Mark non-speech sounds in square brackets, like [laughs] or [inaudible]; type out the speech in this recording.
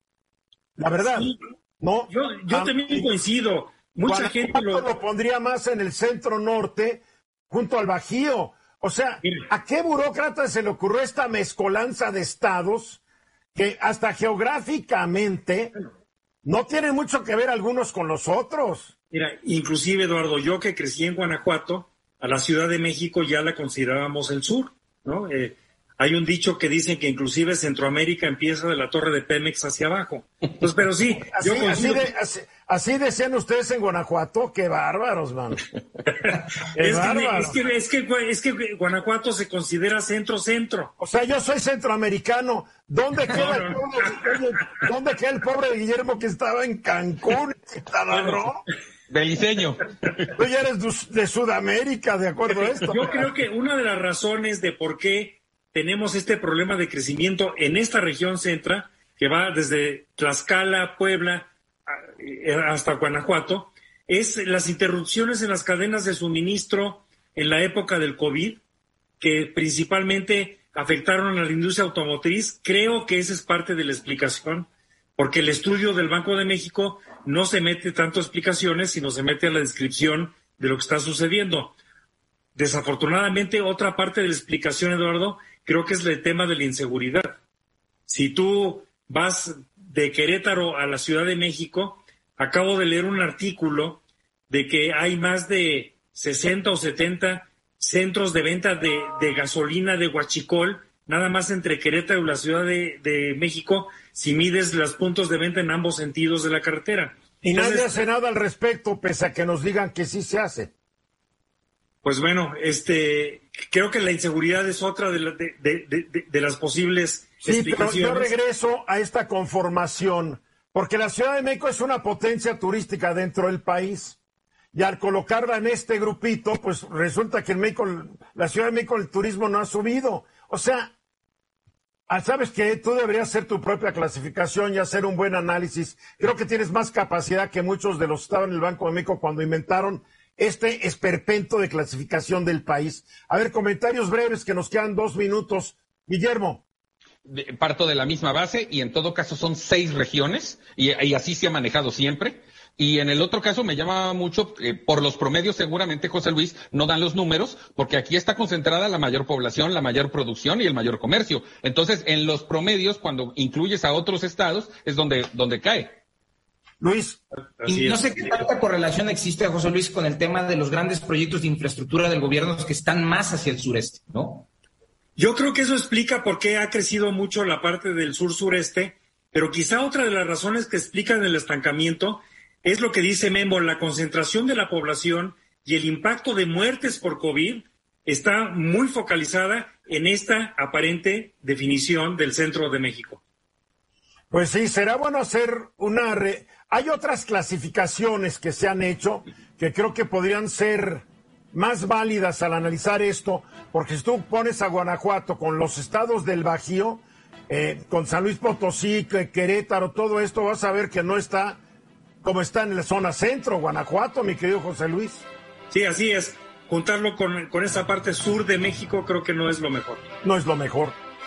La verdad, ¿no? Yo, yo también coincido. Mucha gente lo... lo pondría más en el centro norte, junto al Bajío. O sea, ¿a qué burócrata se le ocurrió esta mezcolanza de estados que hasta geográficamente no tienen mucho que ver algunos con los otros? Mira, inclusive Eduardo, yo que crecí en Guanajuato, a la Ciudad de México ya la considerábamos el sur, ¿no? Eh, hay un dicho que dicen que inclusive Centroamérica empieza de la torre de Pemex hacia abajo. Pues, pero sí, [laughs] así, yo así, decían ustedes en Guanajuato, qué bárbaros, man. [laughs] es, que, es, que, es, que, Guanajuato se considera centro-centro. O sea, yo soy centroamericano. ¿Dónde [laughs] queda, el, pobre, ¿dónde queda el pobre Guillermo que estaba en Cancún? Beliceño. Tú ya eres de Sudamérica, de acuerdo a esto. Yo creo que una de las razones de por qué tenemos este problema de crecimiento en esta región centra, que va desde Tlaxcala, Puebla, eh, hasta Guanajuato, es las interrupciones en las cadenas de suministro en la época del COVID, que principalmente afectaron a la industria automotriz. Creo que esa es parte de la explicación, porque el estudio del Banco de México no se mete tanto a explicaciones, sino se mete a la descripción de lo que está sucediendo. Desafortunadamente, otra parte de la explicación, Eduardo, creo que es el tema de la inseguridad. Si tú vas de Querétaro a la Ciudad de México, acabo de leer un artículo de que hay más de 60 o 70 centros de venta de, gasolina de Huachicol, nada más entre Querétaro y la Ciudad de, México, si mides los puntos de venta en ambos sentidos de la carretera. Y nadie hace nada al respecto, pese a que nos digan que sí se hace. Pues bueno, este, creo que la inseguridad es otra de, las posibles sí, Pero yo regreso a esta conformación, porque la Ciudad de México es una potencia turística dentro del país. Y al colocarla en este grupito, pues resulta que en México, la Ciudad de México, el turismo no ha subido. O sea, ah, sabes que tú deberías hacer tu propia clasificación y hacer un buen análisis. Creo que tienes más capacidad que muchos de los que estaban en el Banco de México cuando inventaron este esperpento de clasificación del país. A ver, comentarios breves que nos quedan dos minutos. Guillermo. Parto de la misma base y en todo caso son seis regiones y, así se ha manejado siempre. Y en el otro caso me llama mucho, eh, por los promedios seguramente, José Luis, no dan los números, porque aquí está concentrada la mayor población, la mayor producción y el mayor comercio. Entonces, en los promedios, cuando incluyes a otros estados, es donde, donde cae. Luis. Y no sé qué tanta correlación existe, José Luis, con el tema de los grandes proyectos de infraestructura del gobierno que están más hacia el sureste, ¿no? Yo creo que eso explica por qué ha crecido mucho la parte del sur-sureste, pero quizá otra de las razones que explican el estancamiento es lo que dice Memo, la concentración de la población y el impacto de muertes por COVID está muy focalizada en esta aparente definición del centro de México. Pues sí, será bueno hacer una... Hay otras clasificaciones que se han hecho que creo que podrían ser más válidas al analizar esto, porque si tú pones a Guanajuato con los estados del Bajío, eh, con San Luis Potosí, Querétaro, todo esto, vas a ver que no está como está en la zona centro, Guanajuato, mi querido José Luis. Sí, así es. Juntarlo con, con esa parte sur de México creo que no es lo mejor. No es lo mejor.